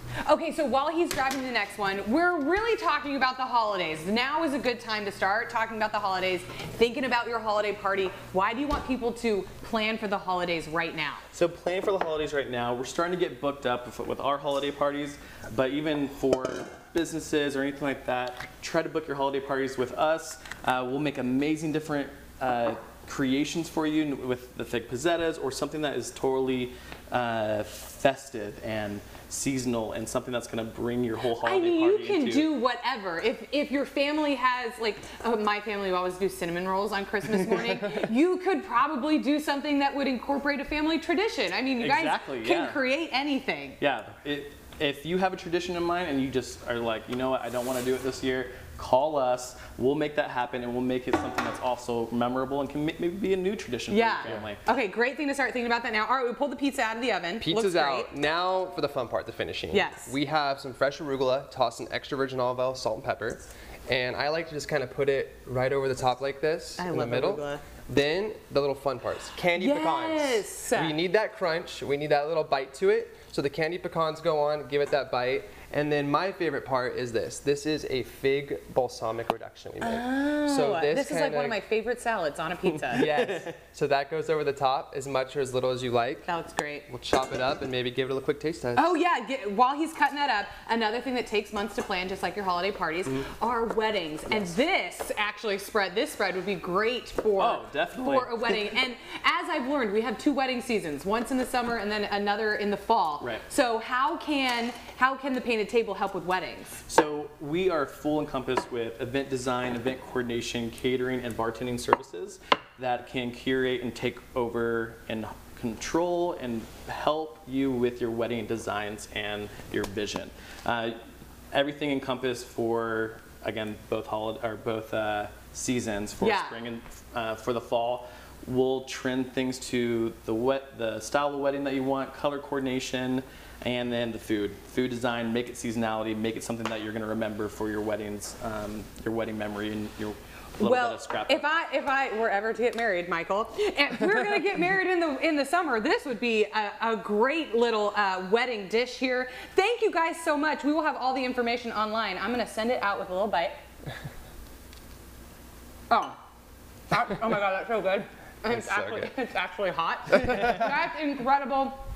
Okay, so while he's grabbing the next one, we're really talking about the holidays. Now is a good time to start talking about the holidays, thinking about your holiday party. Why do you want people to plan for the holidays right now? So plan for the holidays right now, we're starting to get booked up with, with our holiday parties, but even for businesses or anything like that, try to book your holiday parties with us. Uh, we'll make amazing different uh, creations for you with the thick pizzettas or something that is totally uh, festive and seasonal and something that's going to bring your whole holiday I mean, you can into do whatever. If if your family has like uh, my family will always do cinnamon rolls on Christmas morning, you could probably do something that would incorporate a family tradition. I mean, you guys can yeah. create anything. Yeah, it, if you have a tradition in mind and you just are like, you know what, I don't want to do it this year, call us. We'll make that happen and we'll make it something that's also memorable and can maybe be a new tradition Yeah. for your family. Okay, great thing to start thinking about that now. All right, we pulled the pizza out of the oven. Looks Pizza's great. out. Now for the fun part, the finishing. Yes. We have some fresh arugula, tossed in extra virgin olive oil, salt and pepper. And I like to just kind of put it right over the top like this I in love the middle. arugula. Then the little fun parts, candy Yes. pecans. We need that crunch. We need that little bite to it. So the candy pecans go on, give it that bite. And then my favorite part is this. This is a fig balsamic reduction we make. Oh, so this, is like kinda- one of my favorite salads on a pizza. Yes. so that goes over the top as much or as little as you like. That looks great. We'll chop it up and maybe give it a quick taste test. Oh yeah, get, while he's cutting that up, another thing that takes months to plan, just like your holiday parties, Mm-hmm. are weddings. And this actually spread, this spread would be great for Oh, definitely. for a wedding. and as I've learned, we have two wedding seasons, once in the summer and then another in the fall. Right. So how can how can the painted table help with weddings? So we are full encompassed with event design, event coordination, catering, and bartending services that can curate and take over and control and help you with your wedding designs and your vision. Uh, everything encompassed for again both holiday or both uh, seasons for Yeah. spring and uh, for the fall. We'll trend things to the wet, the style of wedding that you want, color coordination, and then the food. Food design, make it seasonality, make it something that you're going to remember for your weddings, um, your wedding memory, and your little well, bit of scrap. if I if I were ever to get married, Michael, and we're gonna get married in the in the summer, this would be a, a great little uh, wedding dish here. Thank you guys so much. We will have all the information online. I'm gonna send it out with a little bite. Oh, That- oh my God, that's so good. And It's That's so actually good. it's actually hot. that's incredible.